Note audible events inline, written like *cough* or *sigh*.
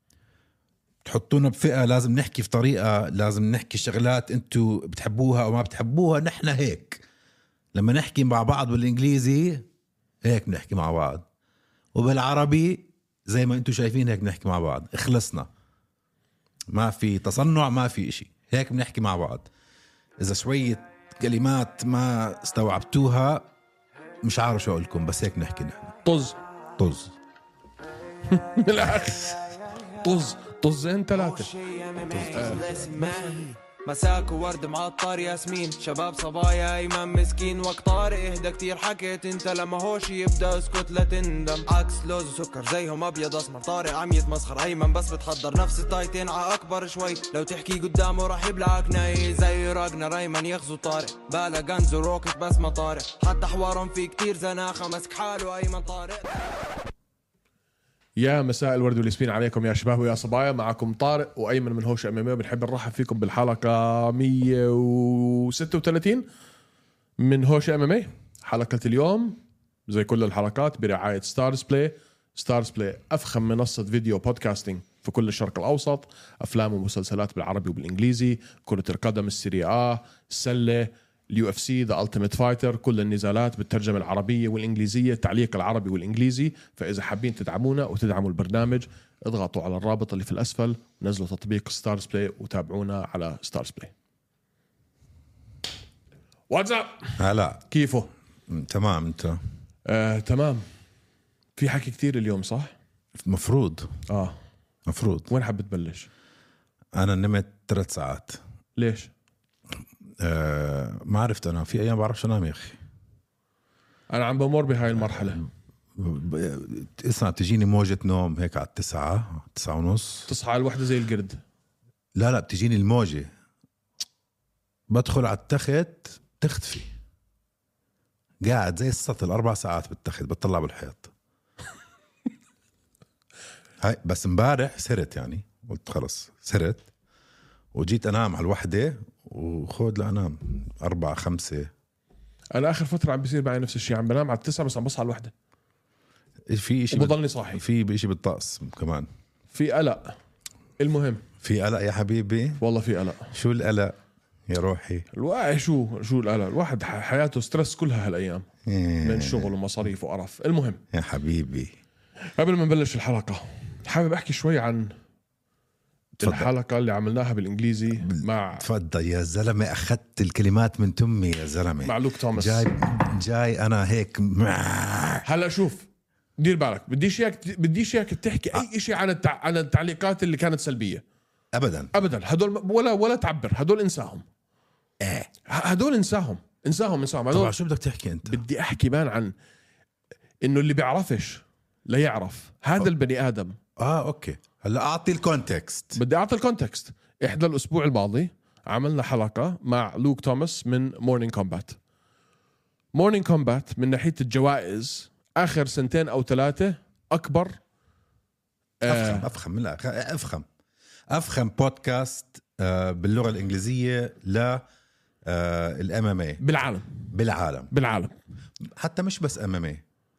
تحطونا بفئه لازم نحكي في طريقه لازم نحكي شغلات انتم بتحبوها او ما بتحبوها نحن هيك لما نحكي مع بعض بالانجليزي هيك بنحكي مع بعض وبالعربي زي ما انتم شايفين هيك بنحكي مع بعض خلصنا ما في تصنع ما في إشي هيك بنحكي مع بعض اذا شويه كلمات ما استوعبتوها مش عارف شو اقول لكم بس هيك بنحكي نحن طز *laughs* طز بالاخر طز طزين ثلاثه مساك وورد معطر ياسمين شباب صبايا ايمن مسكين وقت طارق اهدى كتير حكيت انت لما هوش يبدا اسكت لا تندم عكس لوز وسكر زيهم ابيض اسمر طارق عم يتمسخر ايمن بس بتحضر نفس التايتين ع اكبر شوي لو تحكي قدامه راح يبلعك ناي زي راجنا ريمان يغزو طارق بالا غنز وروكت بس ما طارق حتى حوارهم في كتير زناخه مسك حاله ايمن طارق يا مساء الورد والياسمين عليكم يا شباب ويا صبايا معكم طارق وايمن من هوش ام ام بنحب نرحب فيكم بالحلقه 136 من هوش ام ام حلقه اليوم زي كل الحلقات برعايه ستارز بلاي ستارز بلاي افخم منصه فيديو بودكاستنج في كل الشرق الاوسط افلام ومسلسلات بالعربي وبالانجليزي كره القدم السيريا آ السله اليو اف سي ذا التيميت فايتر كل النزالات بالترجمه العربيه والانجليزيه التعليق العربي والانجليزي فاذا حابين تدعمونا وتدعموا البرنامج اضغطوا على الرابط اللي في الاسفل ونزلوا تطبيق ستارز بلاي وتابعونا على ستارز بلاي واتساب هلا كيفه م- آه، تمام انت آه، تمام في حكي كتير اليوم صح؟ مفروض اه مفروض وين حابب تبلش؟ انا نمت ثلاث ساعات ليش؟ أه ما عرفت انا في ايام بعرفش انام يا اخي انا عم بمر بهاي المرحله ب- ب- اسمع بتجيني موجة نوم هيك على التسعة تسعة ونص تصحى الوحده زي القرد لا لا بتجيني الموجة بدخل على التخت تختفي قاعد زي السطل أربع ساعات بالتخت بتطلع بالحيط هاي بس امبارح سرت يعني قلت خلص سرت وجيت انام على الوحدة وخود لانام أربعة خمسة انا اخر فتره عم بيصير معي نفس الشيء عم بنام على التسعة بس عم بصحى الوحده في شيء وبضلني صاحي في شيء بالطقس كمان في قلق المهم في قلق يا حبيبي والله في قلق شو القلق يا روحي الواعي شو شو القلق الواحد ح- حياته ستريس كلها هالايام إيه. من شغل ومصاريف وقرف المهم يا حبيبي قبل ما نبلش الحلقة حابب أحكي شوي عن تفضل. الحلقة اللي عملناها بالإنجليزي مع تفضل يا زلمه اخذت الكلمات من تمي يا زلمه مع لوك توماس جاي جاي انا هيك مع- هلا شوف دير بالك بديش اياك بديش اياك تحكي اي شيء عن التع... عن التعليقات اللي كانت سلبيه ابدا ابدا هدول م- ولا ولا تعبر هدول انساهم ايه ه- هدول انساهم انساهم انساهم طبعا هدول شو بدك تحكي انت بدي احكي بان عن انه اللي بيعرفش لا يعرف هذا البني ادم اه اوكي هلا اعطي الكونتكست بدي اعطي الكونتكست احدى الاسبوع الماضي عملنا حلقه مع لوك توماس من مورنينج كومبات مورنينج كومبات من ناحيه الجوائز اخر سنتين او ثلاثه اكبر آه. افخم افخم لا خ- افخم افخم بودكاست آه، باللغه الانجليزيه ل آه، الام ام اي بالعالم بالعالم بالعالم حتى مش بس ام ام اي